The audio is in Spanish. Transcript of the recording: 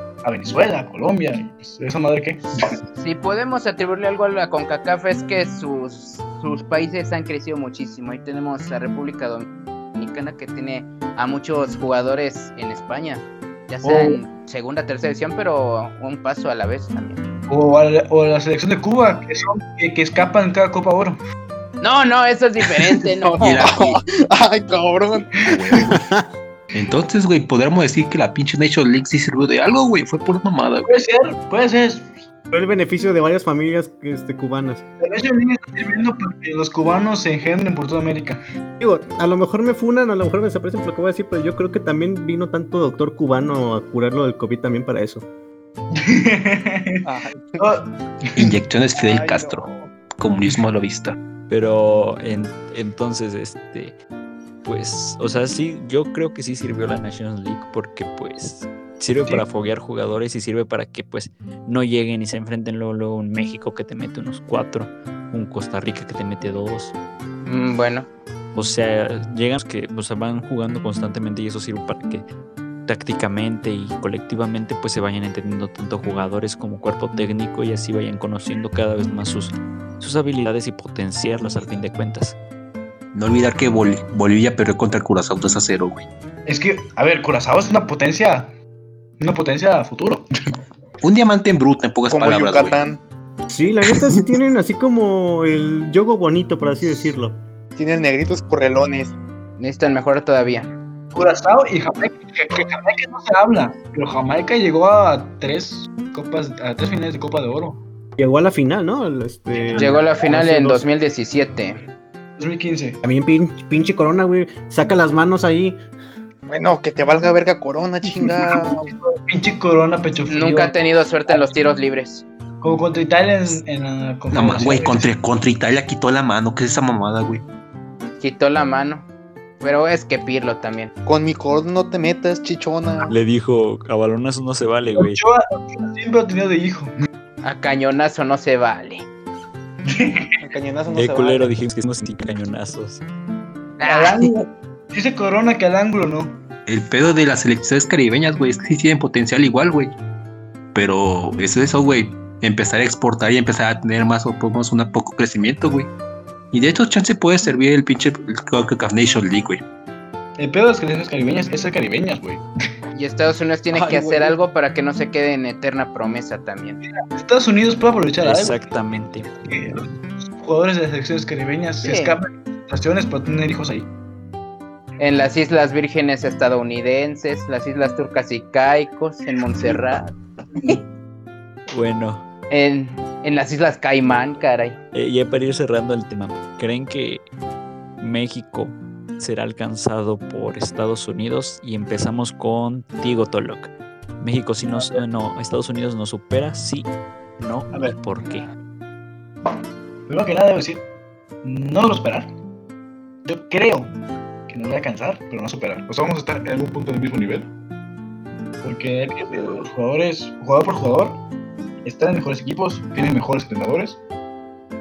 a Venezuela, a Colombia. y, pues, ¿Esa madre qué? Si podemos atribuirle algo a la CONCACAF es que sus, sus países han crecido muchísimo. Ahí tenemos la República Dominicana que tiene a muchos jugadores en España, ya sea Oh. en segunda, tercera edición, pero un paso a la vez también. O a, la, o a la selección de Cuba, que, son, que, que escapan cada Copa Oro. No, no, eso es diferente, no. Mira, güey. Ay, cabrón. Entonces, güey, podríamos decir que la pinche Nation League sí sirvió de algo, güey. Fue por mamada, güey. Puede ser, puede ser. Fue el beneficio de varias familias este, cubanas. La National League está sirviendo para que los cubanos se engendren por toda América. Digo, a lo mejor me funan, a lo mejor me desaparecen por lo que voy a decir, pero yo creo que también vino tanto doctor cubano a curarlo del COVID también para eso. Ay, No, Inyecciones Fidel ay, Castro. no. Comunismo a la vista. Pero en- entonces, este, pues, o sea, sí, yo creo que sí sirvió la Nations League porque, pues, sirve Sí. para foguear jugadores y sirve para que, pues, no lleguen y se enfrenten luego, luego un México que te mete unos cuatro, un Costa Rica que te mete dos. Mm, Bueno, O sea, llegas que, o sea, van jugando constantemente y eso sirve para que tácticamente y colectivamente pues se vayan entendiendo tanto jugadores como cuerpo técnico y así vayan conociendo cada vez más sus, sus habilidades y potenciarlas al fin de cuentas. No olvidar que Bol- Bolivia perdió contra el Curazao 3 a 0, güey. es que, a ver, Curazao es una potencia. Una potencia a futuro. Un diamante en bruto, en pocas Como palabras, güey. Yucatán. Sí, la neta sí tienen así como el yogo bonito, por así decirlo. Tiene negritos correlones. necesitan mejorar todavía. Curazao y Jamaica, que, que Jamaica no se habla, pero Jamaica llegó a tres copas, a tres finales de Copa de Oro. Llegó a la final, ¿no? El, Este, Llegó a la final hace en dos- 2017. 2015. También pin- pinche, corona, güey. Saca las manos ahí. Bueno, que te valga verga corona, chinga. Pinche corona, pecho frío. Nunca ha tenido suerte en los tiros libres. Como contra Italia en, en la No Confederaciones. mames, güey, contra, contra Italia quitó la mano. ¿Qué es esa mamada, güey? Quitó la mano. Pero es que Pirlo también. Con mi corona no te metas, chichona. Le dijo, a balonazos no se vale, güey. Ochoa, Ochoa siempre ha tenido de hijo. A cañonazo no se vale. El cañonazo no Eh, se culero, vale. dijimos que hicimos sin cañonazos. Al ángulo. Dice corona que al ángulo no. El pedo de las selecciones caribeñas, güey, es que sí tienen potencial igual, güey. Pero eso es eso, güey. Empezar a exportar y empezar a tener más o menos un poco crecimiento, güey. Y de hecho, chance puede servir el pinche el CONCACAF Nation League, güey. El pedo de las selecciones caribeñas es ser caribeñas, güey. Y Estados Unidos tiene Ay, que hacer güey. algo para que no se quede en eterna promesa también. Estados Unidos puede aprovechar algo. Exactamente. que los jugadores de las selecciones caribeñas se Sí. escapan de las naciones para tener hijos ahí. En las Islas Vírgenes estadounidenses, las Islas Turcas y Caicos, en Montserrat, Bueno, en, en las Islas Caimán, caray. eh, ya para ir cerrando el tema, ¿creen que México será alcanzado por Estados Unidos? Y empezamos contigo, Tolok. México sí nos... eh, No, Estados Unidos nos supera, sí, no, A ¿y ver. por qué? Primero que nada, debo decir, no lo esperar. Yo creo que nos va a alcanzar, pero no superar. O sea, vamos a estar en algún punto del mismo nivel. Porque los jugadores, jugador por jugador, están en mejores equipos, tienen mejores entrenadores.